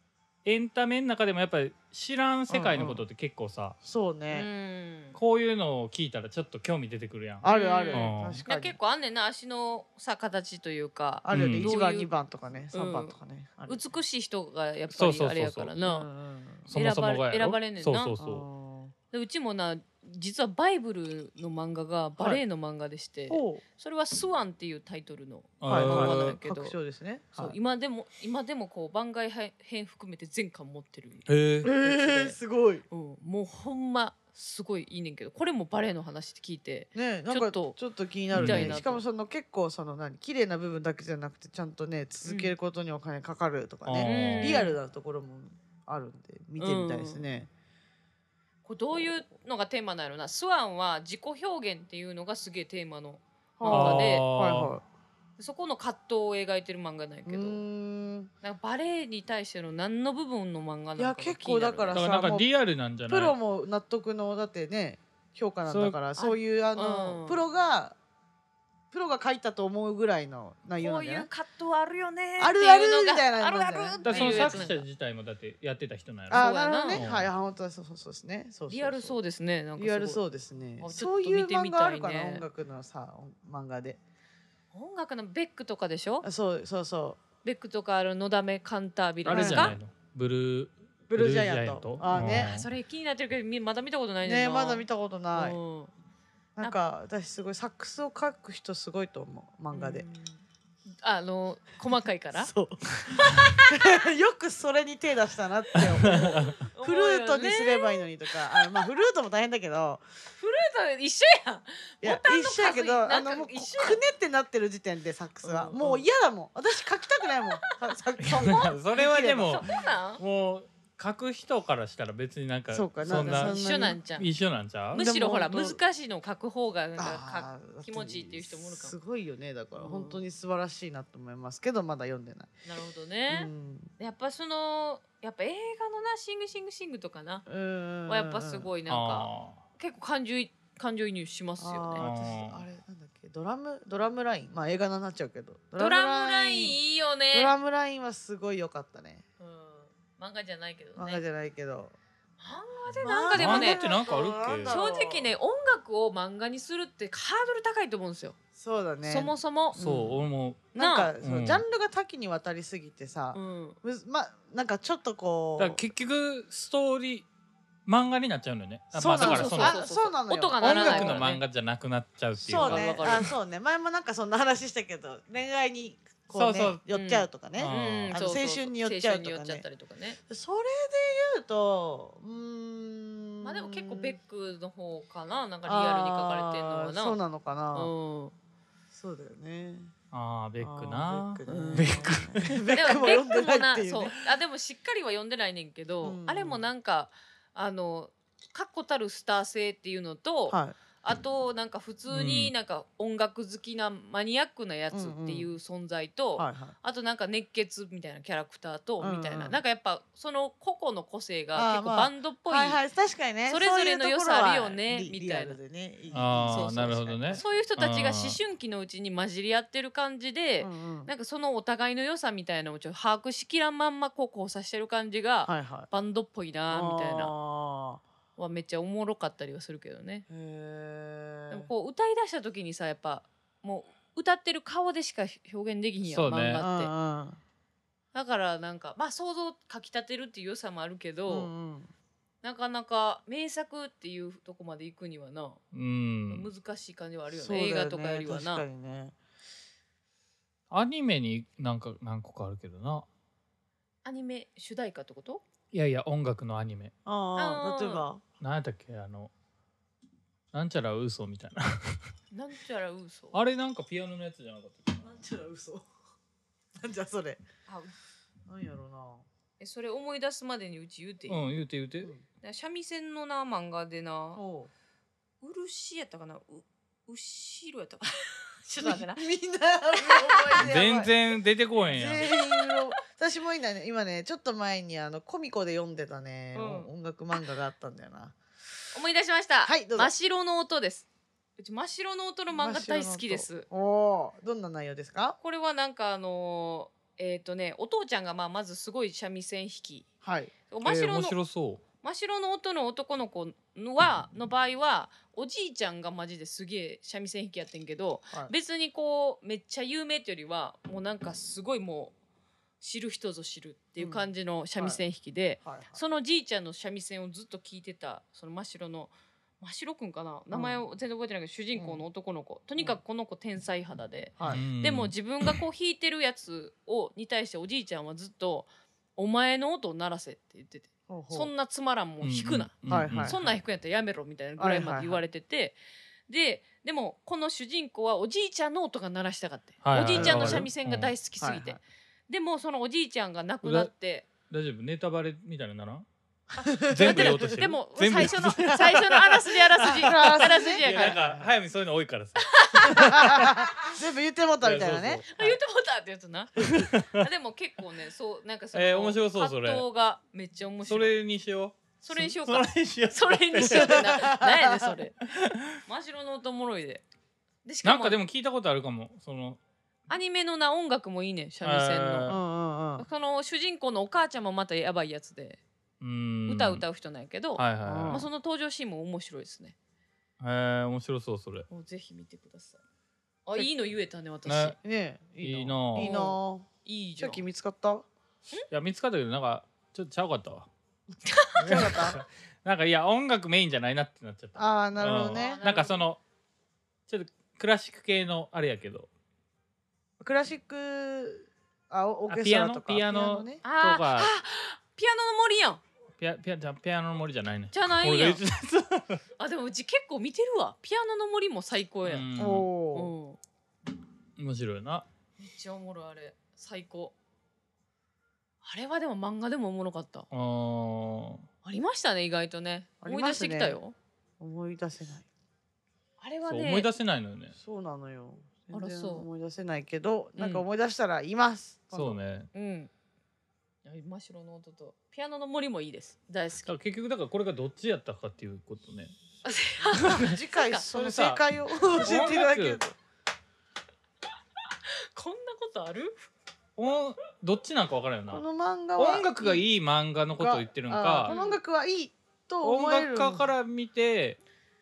エンタメの中でもやっぱり知らん世界のことって結構さ、そうねこういうのを聞いたらちょっと興味出てくるやん。あるあるうん確かなんか結に構あんねんな足のさ形というかあるよねうん一番どういう二番とかね三番とかねある美しい人がやっぱそうりそうそうそうあれやからうなうんんそもそもがやろ選ばれんねんなそうそうそうでうちもな実はバイブルの漫画がバレエの漫画でして、あーおうそれは「スワン」っていうタイトルの、あーはいまあはいまはだいけど確証ですねそうはい今でも今でもこう番外編含めて全巻持ってる、へええー すごいうん、もうほんますごいいいねんけどこれもバレエの話って聞いてねなんちょかっちょとっと気になる見たいねなとしかもその結構その何綺麗な部分だけじゃなくてちゃんとね続けることにお金かかるとかね、うんリアルなところもあるんで見てみたいですね、これどういうのがテーマなんやろな「スワン」は自己表現っていうのがすげえテーマのうんはなんかであーあはいはそこの葛藤を描いてる漫画なんやいけうど、ーんなんかバレエに対しての何の部分の漫画なのかいやが結気構になだるからださからなんかリアルなんじゃないプロも納得のだってね評価なんだからそうそういうあの、うんプロがプロが書いたと思うぐらいの内容こなうんだいようね葛藤あるよねあっているうあるのみたいながあるあるもんだよねっだてからそのいうやつ作なんだ者自体もだってやってた人なんやろあそうなやるなほどねうんはい本当はそうそうそうですねそうそうそうリアルそうですねなんかすごいリアルそうですねあちょそっうという見てみ漫画たあるいねかな音楽のさ漫画で音楽のベックとかでしょあそうそうそベックとかあるのだめカンタービレあでれすじゃかないのブルーうブルージャイアブルージャントイアントああうねんそれ気になってるけどみまだ見たことないねんねなまだ見たことない、うんなんか私すごいサックスを書く人すごいと思う漫画でう、んあの細かいからそう よくそれに手出したなって 思うフルートにすればいいのにとか、あまあフルートも大変だけど思うよねフルート一緒やんいやボタンの一緒やけど数あになんかのもうくね一緒やってなってる時点でサックスは、うんう ん もう嫌だもん私書きたくないもんサックスそれはでもそうなんもう書く人からしたら別になんかそうかなそんそなに一緒なんちゃう一緒なんちゃうむしろほらでも本当難しいのを書く方がなんかかあー気持ちいいっていう人もおるかもすごいよねだからうん本当に素晴らしいなと思いますけどまだ読んでない、なるほどねう、んやっぱそのやっぱ映画のな「シングシングシング」とかな、うんはやっぱすいごいなんかあ結構感情い感情移入しますよねねあー私あれなんだっけドラムドラムラインまあ映画になっちゃうけどドドラムラインいいよドラね、ムラインはすごい良かったねうん、漫画じゃないけど漫ね画じゃないけど、漫画でなんかでも漫画ねってなんかあるっけなんだろ正う直ね音楽を漫画にするってハードル高いと思うんですよ、そうだねそもそもー、そう、うん俺もななんかあそのうんジャンルが多岐にわたりすぎてさ、うん、むずまなんかちょっとこだうから結局ストーリー漫画になっちゃうのよねあそうなまのあだからあのそうなのよ音がな音らな楽いかのら、漫ね、画じゃなくなっちゃうっていうかそうねわかるわかあるそうね前もなんかそんな話したけど恋愛にこう、ね、そうそう寄っちゃうとかね、うんうんあのそうそう青春に寄っちゃうとかね青春に寄っちゃったりとかねそれで言うとうーんまあでも結構ベックの方かななんかリアルに書かれてるのはなあーそうなのかな、うんそうだよねあーベックなあーうんベ ックねベでックももベ読んックでもないっなていうそうねあでもしっかりは読んでないねんけど、うんあれもなんかあの確固たるスター性っていうのと、はいあとなんか普通うにんなんか音楽好きなマニアックなやつっていう存在と、はいはいあとなんか熱血みたいなキャラクターとうんうんみたいな、なんかやっぱその個々の個性あがー結構まあバンドっぽい、はいはい確かにねそれぞれの良さあるよねそううところはリみたいなリアルでねいいあーそうそうなるほどねそういう人たちがあー思春期のうちに混じり合ってる感じで、うんうんなんかそのお互いの良さみたいなのをちょっと把握しきらんまんまこう交差してる感じが、はいはいバンドっぽいなーみたいななはめっちゃおもろかったりはするけどね。へでえもこう歌い出した時にさやっぱもう歌ってる顔でしか表現できひんやん、そうね漫う画っあて。だからなんかまあ想像をかきたてるっていう良さもあるけうど、んうんなかなか名作っていうとこまで行くにはな、うん難しい感じはあるよねそうだよ映画とかよりは確なかにねアニメになんか何個かあるけどなアニメ主題歌ってこといやいや音楽のアニメあああー例えば何やったっけあのなんちゃら嘘みたいな なんちゃら嘘あれなんかピアノのやつじゃなかったっけなんちゃら嘘なんじゃそれあなんやろうなえそれ思い出すまでにうち言うていい、うん言うて言うてな三味線のな漫画でなおう漆やったかなう後ろやったかなちょっと待ってなみ んな覚えてや全ばい然出てこへんやん全員を私も今ね今ねちょっと前にあのコミコで読んでたね、うん音楽漫画があったんだよな 思い出しましたはいどうぞ真っ白の音ですうち真っ白の音の漫画大好きですおおーどんな内容ですかこれはなんかあのーえっ、とねお父ちゃんがまあまずすごい三味線弾きはい真っえー白の、面白そ真っ白の音の男の子のはの場合はおじいちゃんがマジですげえ三味線弾きやってんけどはい別にこうめっちゃ有名ってよりはもうなんかすごいもう知る人ぞ知るっていう感じの三味線弾きで、はいはいそのじいちゃんの三味線をずっと聞いてたその真っ白の真っ白くんかな名前を全然覚えてないけど、主人公の男の子、とにかくこの子天才肌で。う、はい、うんでも自分がこう弾いてるやつをに対しておじいちゃんはずっと「お前の音を鳴らせ」って言っててほう「ほうそんなつまらんもん弾くな」うんうんうんはいはいそんなん弾くんやったらやめろ」みたいなぐらいまで言われててででもこの主人公はおじいちゃんの音が鳴らしたかってはいはいおじいちゃんの三味線が大好きすぎうてんでもそのおじいちゃんが亡くなって大丈夫ネタバレみたいにな らん全部言おうとしてるでも全最部言おう初の最初のあらすじあらすじああららすすじじねいやかやらなんか早見そういうの多いからさ 全部言ってもったみたいなやそうねそうあ言うてもうたってやつ なあでも結構ねそうなんかそのえー面白そうそれ葛藤がめっちゃ面そ白いれにしようそれにしようかそれにしようそれにしようってな何やねんそれ真白の音おもろいででしかなんもかでも聞いたことあるかもそのアニメのな音楽もいいねん三味線うんうのうんうんその主人公のお母ちゃんもまたやばいやつでうん歌歌う人なんやけど、はいはいはいうんまあ、その登場シーンも面白いですねへえ面白そうそれもうぜひ見てくださいあいいの言えたね私、ねねえいいいいななぁいいなぁいいじさゃっんき見つかったいや見つかったけどなんかちょっとちゃうかったわそうだった なんかいや音楽メインじゃないなってなっちゃったああなるほどねうんなんかそのちょっとクラシック系のあれやけどクラシックあオーケストラとかピアノねとあーかピアノの森やんピアピアじゃピアノの森じゃないねじゃないん俺やがん言ってたやあでもうち結構見てるわピアノの森も最高つやん、うんおおうん面白いなめっちゃおもろいあれ最高あれはでも漫画でもおもろかったあーありましたね意外とねあ思りいま出しすねてきたよ思い出せないあれはそうね思い出せないのよねそうなのよあら全然そう思い出せないけどなんかうん思い出したら言います、そうねねうんいや真っ白の音とピアノの森もいいです大好だか きら結局だからこれがどっちやったかっていうこと ね次回なんかそのその正さ解を教えていただけるとこんなことあるおどっちなんか分からんよこなの漫画は音楽がいいい漫画のことを言ってるのあーこかの音楽はいいと音思える楽家から見て